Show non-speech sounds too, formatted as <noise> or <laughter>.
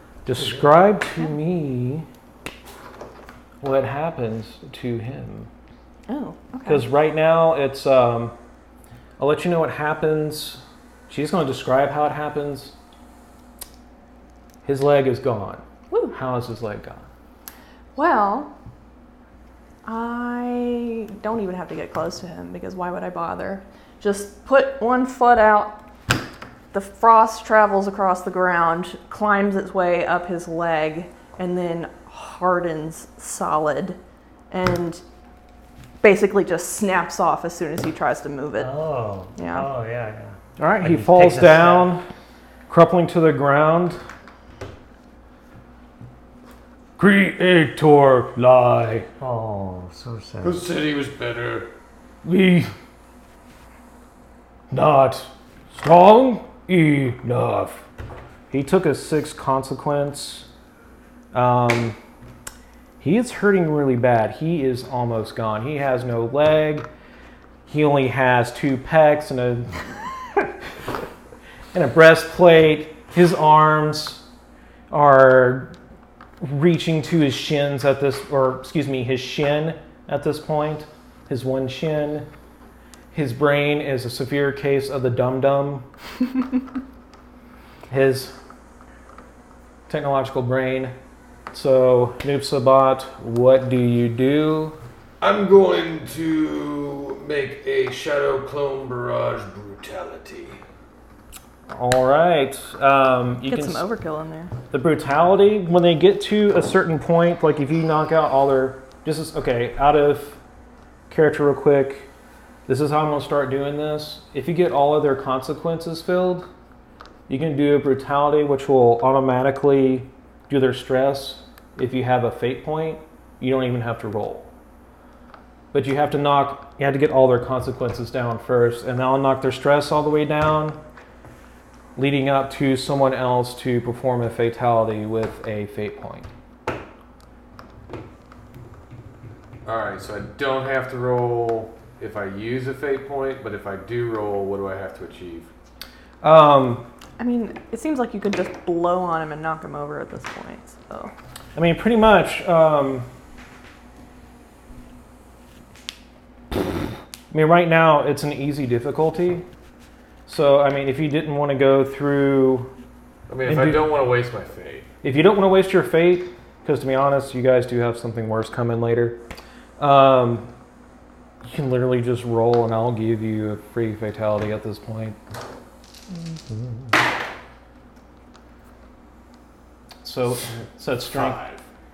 Describe to me what happens to him. Oh, okay. Because right now it's, um, I'll let you know what happens. She's going to describe how it happens. His leg is gone. Woo. How is his leg gone? Well, I don't even have to get close to him because why would I bother? Just put one foot out. The frost travels across the ground, climbs its way up his leg, and then hardens solid and basically just snaps off as soon as he tries to move it. Oh. Yeah. Oh yeah, yeah. All right, Like he he falls takes a down, crumpling to the ground. Creator lie. Oh, so sad. Who said he was better? We not strong enough. He took a six consequence. Um, he is hurting really bad. He is almost gone. He has no leg. He only has two pecs and a and a <laughs> breastplate. His arms are reaching to his shins at this, or excuse me, his shin at this point his one shin. His brain is a severe case of the dum <laughs> dum. his technological brain. So, Noob Sabat, what do you do? I'm going to make a shadow clone barrage brutality. All right. Um, you Get can some overkill in there. the brutality when they get to a certain point like if you knock out all their this is okay out of character real quick this is how i'm going to start doing this if you get all of their consequences filled you can do a brutality which will automatically do their stress if you have a fate point you don't even have to roll but you have to knock you have to get all their consequences down first and that'll knock their stress all the way down leading up to someone else to perform a fatality with a fate point. Alright, so I don't have to roll if I use a fate point, but if I do roll, what do I have to achieve? Um, I mean, it seems like you could just blow on him and knock him over at this point. So I mean, pretty much. Um, I mean, right now it's an easy difficulty. So, I mean, if you didn't want to go through, I mean, if And I do- don't want to waste my fate. if you don't want to waste your fate, because to be honest, you guys do have something worse coming later. Um, you can literally just roll, and I'll give you a free fatality at this point. So, so it's strength.